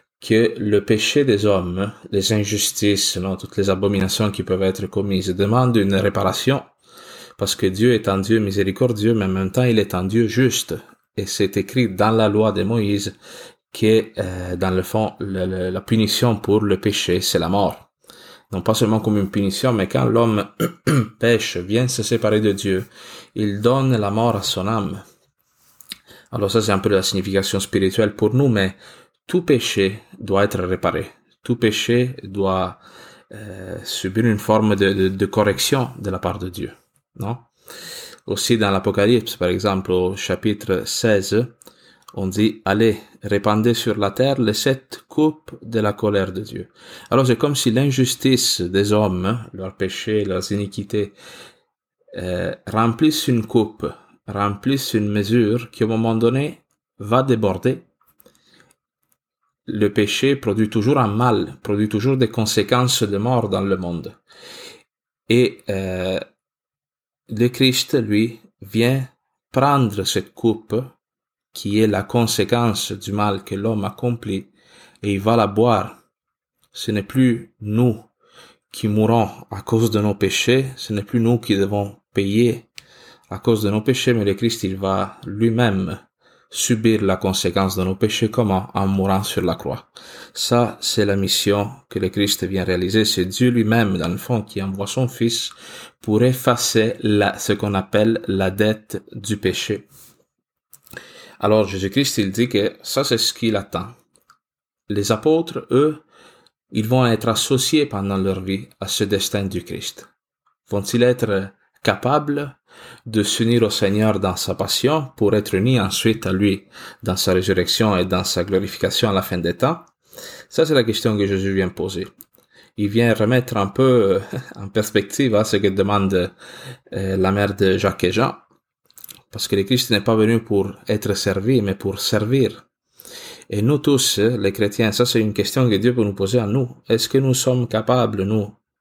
que le péché des hommes, les injustices, non, toutes les abominations qui peuvent être commises demandent une réparation parce que Dieu est un Dieu miséricordieux, mais en même temps il est un Dieu juste. Et c'est écrit dans la loi de Moïse que, euh, dans le fond, la punition pour le péché, c'est la mort. Non pas seulement comme une punition, mais quand l'homme pêche, vient se séparer de Dieu, il donne la mort à son âme. Alors ça, c'est un peu la signification spirituelle pour nous, mais tout péché doit être réparé. Tout péché doit euh, subir une forme de, correction de la part de Dieu non? Aussi dans l'Apocalypse, par exemple, au chapitre 16, on dit, allez, répandez sur la terre les sept coupes de la colère de Dieu. Alors c'est comme si l'injustice des hommes, leurs péchés, leurs iniquités, euh, remplissent une coupe, remplissent une mesure qui, au moment donné, va déborder. Le péché produit toujours un mal, produit toujours des conséquences de mort dans le monde. Et euh, le Christ, lui, vient prendre cette coupe qui est la conséquence du mal que l'homme accomplit et il va la boire. Ce n'est plus nous qui mourons à cause de nos péchés, ce n'est plus nous qui devons payer à cause de nos péchés, mais le Christ, il va lui-même subir la conséquence de nos péchés. Comment En mourant sur la croix. Ça, c'est la mission que le Christ vient réaliser. C'est Dieu lui-même, dans le fond, qui envoie son Fils pour effacer la, ce qu'on appelle la dette du péché. Alors Jésus-Christ, il dit que ça, c'est ce qu'il attend. Les apôtres, eux, ils vont être associés pendant leur vie à ce destin du Christ. Vont-ils être capables de s'unir au Seigneur dans sa passion pour être unis ensuite à lui dans sa résurrection et dans sa glorification à la fin des temps Ça, c'est la question que Jésus vient poser. Il vient remettre un peu euh, en perspective ce que demande euh, la mère de Jacques et Jean. Parce que le Christ n'est pas venu pour être servi, mais pour servir. Et nous tous, les chrétiens, ça c'est une question que Dieu peut nous poser à nous. Est-ce que nous sommes capables, nous,